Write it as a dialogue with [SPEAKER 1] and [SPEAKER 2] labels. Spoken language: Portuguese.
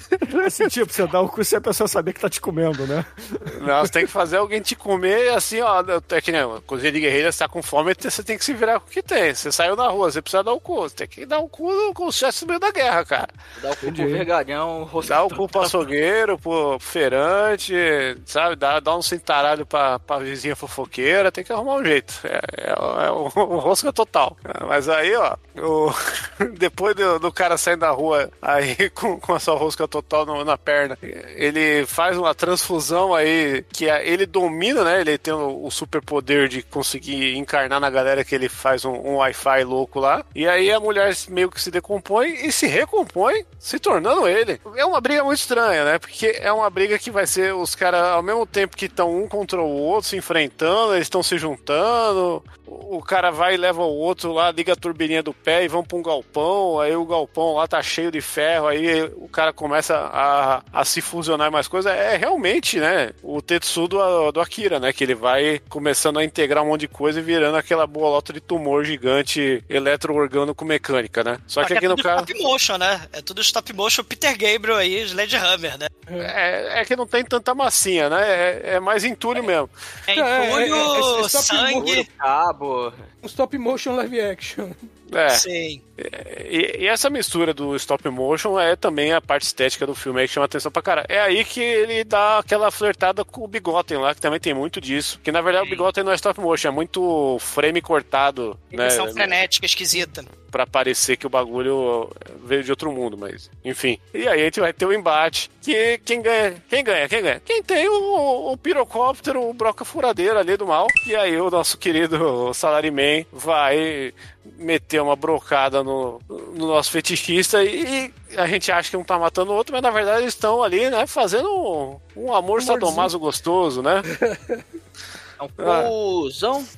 [SPEAKER 1] Assim, tipo, você dá o cu sem a pessoa saber que tá te comendo, né?
[SPEAKER 2] Não, você tem que fazer alguém te comer assim, ó. É que nem cozinha de guerrilha, você tá com fome, você tem que se virar com o que tem. Você saiu na rua, você precisa dar o cu. Você tem que dar o cu com os chefes no meio da guerra, cara.
[SPEAKER 3] Dá o cu pro vergalhão,
[SPEAKER 2] Dá o cu pro açougueiro, pro feirante, sabe? Dá, dá um cintaralho pra, pra vizinha fofoqueira, tem que arrumar um jeito. É, é, é o rosca total. Mas aí, ó, o- depois do, do cara sair da rua aí com, com a sua rosca total no- na perna, ele faz uma transfusão aí que a- ele domina, né? Ele tem o, o superpoder de conseguir encarnar na galera que ele faz um, um Wi-Fi louco lá. E aí a mulher meio que se decompõe e se recompõe, se tornando ele. É uma briga muito estranha, né? Porque é uma briga que vai ser os caras, ao mesmo tempo que estão um contra o todos se enfrentando, eles estão se juntando. O cara vai e leva o outro lá, liga a turbininha do pé e vão pra um galpão. Aí o galpão lá tá cheio de ferro. Aí o cara começa a, a se fusionar mais coisas. É realmente, né? O Tetsu do, do Akira, né? Que ele vai começando a integrar um monte de coisa e virando aquela bolota de tumor gigante eletroorgânico mecânica, né? Só que
[SPEAKER 4] é
[SPEAKER 2] aqui no
[SPEAKER 4] tudo
[SPEAKER 2] caso.
[SPEAKER 4] stop motion, né? É tudo stop motion Peter Gabriel aí, Sledgehammer, né?
[SPEAKER 2] É, é que não tem tanta massinha, né? É, é mais entulho mesmo.
[SPEAKER 4] É
[SPEAKER 5] é,
[SPEAKER 4] entulho,
[SPEAKER 5] é, é, stop
[SPEAKER 3] Cabo.
[SPEAKER 5] Um stop motion live action.
[SPEAKER 2] É.
[SPEAKER 4] Sim.
[SPEAKER 2] E, e essa mistura do stop motion é também a parte estética do filme aí que chama atenção pra cara. É aí que ele dá aquela flertada com o Bigotten lá, que também tem muito disso. Que na verdade o Bigotten não é stop motion, é muito frame cortado, né?
[SPEAKER 4] Edição frenética, esquisita.
[SPEAKER 2] Pra parecer que o bagulho veio de outro mundo, mas enfim. E aí a gente vai ter o embate. Que quem ganha? Quem ganha? Quem ganha? Quem tem o, o pirocóptero, o broca furadeira ali do mal. E aí o nosso querido Salaryman vai meter uma brocada no, no nosso fetichista e, a gente acha que um tá matando o outro, mas na verdade eles estão ali, né, fazendo um, um amor sadomaso gostoso, né?
[SPEAKER 3] É um fusão.